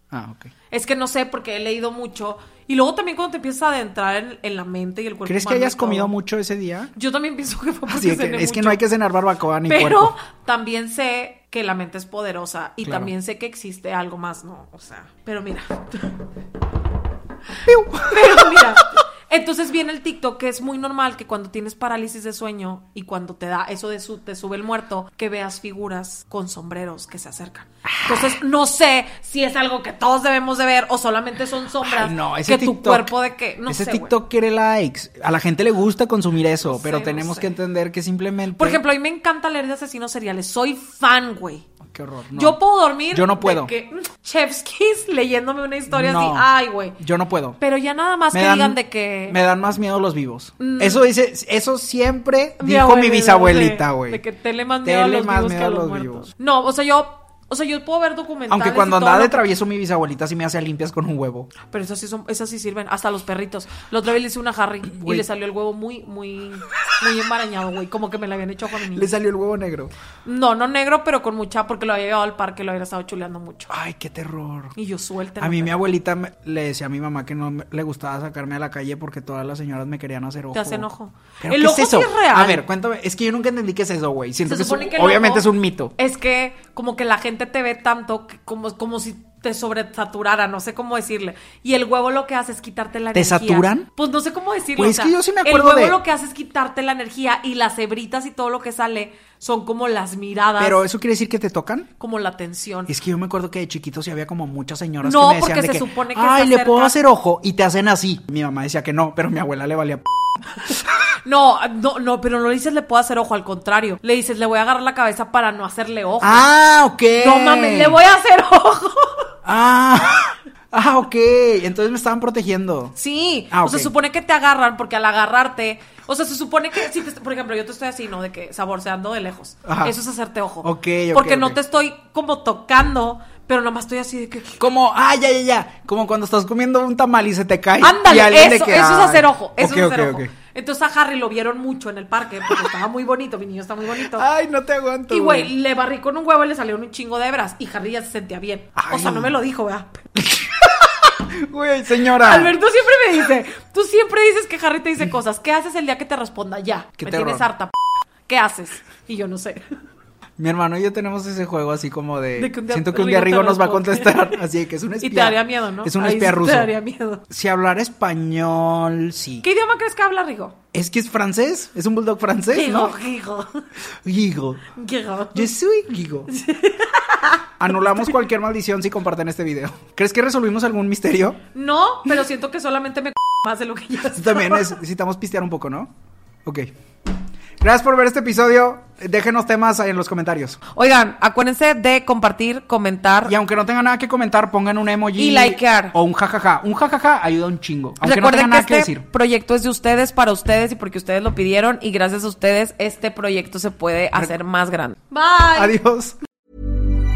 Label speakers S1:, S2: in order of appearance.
S1: Ah, ok.
S2: Es que no sé porque he leído mucho. Y luego también cuando te empiezas a adentrar en, en la mente y el cuerpo.
S1: ¿Crees que
S2: humano y
S1: hayas comido
S2: todo.
S1: mucho ese día?
S2: Yo también pienso que fue porque
S1: Así de que-
S2: cené
S1: es que
S2: mucho.
S1: no hay que cenar barbacoa ni
S2: Pero
S1: puerco.
S2: también sé que la mente es poderosa y
S1: Claro.
S2: también sé que existe algo más, ¿no? O sea, pero mira.
S1: ¡Piu!
S2: Pero mira. Entonces viene el TikTok, que es muy normal que cuando tienes parálisis de sueño y cuando te da eso de su, te sube el muerto, que veas figuras con sombreros que se acercan. Entonces no sé si es algo que todos debemos de ver o solamente son sombras
S1: Ay, no, ese
S2: que
S1: TikTok.
S2: tu cuerpo de que no
S1: ese
S2: sé. güey.
S1: TikTok quiere likes. A la gente le gusta consumir eso,
S2: No
S1: pero
S2: sé, no
S1: tenemos
S2: sé.
S1: que entender que simplemente.
S2: Por ejemplo, a mí me encanta leer de asesinos seriales. Soy fan, güey.
S1: Qué horror. no.
S2: Yo puedo dormir.
S1: Yo no
S2: de
S1: puedo.
S2: Que, mm, chef's kiss, leyéndome una historia
S1: No,
S2: así. Ay, güey.
S1: Yo no puedo.
S2: Pero ya nada más que digan de que. Mm.
S1: Me dan más miedo los vivos. Eso dice, eso siempre
S2: Mi
S1: dijo
S2: abuela,
S1: mi
S2: de-
S1: bisabuelita,
S2: de-
S1: güey.
S2: De que tele más miedo
S1: Tele
S2: a los
S1: más
S2: vivos
S1: miedo
S2: que a
S1: a
S2: los,
S1: los
S2: muertos.
S1: vivos.
S2: No, o sea, yo. O sea, yo puedo ver documentales.
S1: Aunque cuando
S2: y todo
S1: andaba
S2: lo
S1: de
S2: que-
S1: travieso mi bisabuelita sí me hacía limpias con un huevo.
S2: Pero esas sí, son, esas sí sirven. Hasta los perritos. La otra vez le hice una Harry y
S1: Güey.
S2: le salió el huevo muy, muy. muy enmarañado, güey. Como que me la habían hecho con mi
S1: Le salió el huevo negro.
S2: No, no negro, pero con mucha, porque lo había llevado al parque, lo había estado chuleando mucho.
S1: Ay, qué terror.
S2: Y yo suelta.
S1: A mí mi abuelita me- le decía a mi mamá que no me- le gustaba sacarme a la calle porque todas las señoras me querían hacer ojo.
S2: hacen ojo.
S1: ¿Pero
S2: El
S1: qué
S2: ojo
S1: es
S2: sí
S1: eso?
S2: es real.
S1: A ver, cuéntame. Es que yo nunca entendí qué es eso, güey. Siento
S2: Se
S1: que, es
S2: supone
S1: un-
S2: que el
S1: obviamente
S2: ojo
S1: es un mito.
S2: Es que como que la gente te ve tanto que como, como si te sobresaturara, no sé cómo decirle. Y el huevo lo que hace es quitarte la
S1: ¿Te
S2: energía.
S1: saturan?
S2: Pues no sé cómo decirlo.
S1: Güey,
S2: o
S1: es
S2: sea,
S1: que yo sí me acuerdo
S2: El huevo
S1: de-
S2: lo que hace es quitarte la energía y las hebritas y todo lo que sale son como las miradas,
S1: Pero eso quiere decir que te tocan.
S2: como la tensión.
S1: Es que yo me acuerdo que de chiquito sí había como muchas señoras
S2: No,
S1: que me decían
S2: porque
S1: de
S2: se
S1: que,
S2: supone que
S1: ay,
S2: está
S1: le puedo
S2: cerca".
S1: hacer ojo y te hacen así. Mi mamá decía que no, pero mi abuela le valía. p-
S2: No, no, no, pero no le dices le puedo hacer ojo, al contrario. Le dices le voy a agarrar la cabeza para no hacerle ojo.
S1: Ah, ok.
S2: No mames, le voy a hacer ojo.
S1: Ah, ah, ok. Entonces me estaban protegiendo.
S2: Sí,
S1: Ah,
S2: o sea,
S1: ok.
S2: se supone que te agarran porque al agarrarte, o sea, se supone que si te- por ejemplo, yo te estoy así, ¿no? De que saborseando de lejos.
S1: Ajá.
S2: Eso es hacerte ojo.
S1: Ok, ok,
S2: Porque
S1: ok.
S2: no te estoy como tocando, pero nomás estoy así de que
S1: Como, ah, ya, ya, ya. Como cuando estás comiendo un tamal y se te cae. y
S2: Ándale,
S1: alguien de
S2: eso,
S1: que,
S2: eso es
S1: ay.
S2: hacer ojo, eso
S1: Ok,
S2: es
S1: ok,
S2: hacer
S1: ok.
S2: ojo. Entonces a Harry lo vieron mucho en el parque porque estaba muy bonito, mi niño está muy bonito.
S1: Ay, no te aguanto.
S2: Y güey, le barrí con un huevo y le salieron un chingo de hebras y Harry ya se sentía bien. O sea,
S1: Ay.
S2: no me lo dijo, ¿verdad?
S1: Güey, señora.
S2: Alberto siempre me dice, tú siempre dices que Harry te dice cosas. ¿Qué haces el día que te responda? Ya.
S1: Qué
S2: me
S1: terror.
S2: tienes harta. p***. ¿Qué haces? Y yo no sé.
S1: Mi hermano y yo tenemos ese juego así como de.
S2: De que un día
S1: siento que un día Rigo
S2: Rigo te
S1: nos va a
S2: responde.
S1: contestar. Así que es un espía.
S2: Y te daría miedo, ¿no?
S1: Es un
S2: Ahí
S1: espía
S2: sí
S1: ruso.
S2: Te daría miedo.
S1: Si hablar español, sí.
S2: ¿Qué idioma crees que habla Rigo?
S1: Es que es francés. Es un bulldog francés,
S2: Rigo,
S1: ¿no?
S2: Rigo.
S1: Gigo.
S2: Rigo.
S1: Yo soy Gigo. Anulamos cualquier maldición si comparten este video. ¿Crees que resolvimos algún misterio?
S2: No, pero siento que solamente me c- más de lo que ya estaba.
S1: También necesitamos pistear un poco, ¿no? Ok. Gracias por ver este episodio. Déjenos temas en los comentarios.
S2: Oigan, acuérdense de compartir, comentar.
S1: Y aunque no tengan nada que comentar, pongan un emoji.
S2: Y likear.
S1: O un jajaja. Un jajaja ayuda un chingo. Aunque no
S2: Recuerden
S1: tengan
S2: que
S1: nada
S2: este
S1: que decir.
S2: proyecto es de ustedes, para ustedes y porque ustedes lo pidieron y gracias a ustedes este proyecto se puede hacer más grande. Bye.
S1: Adiós.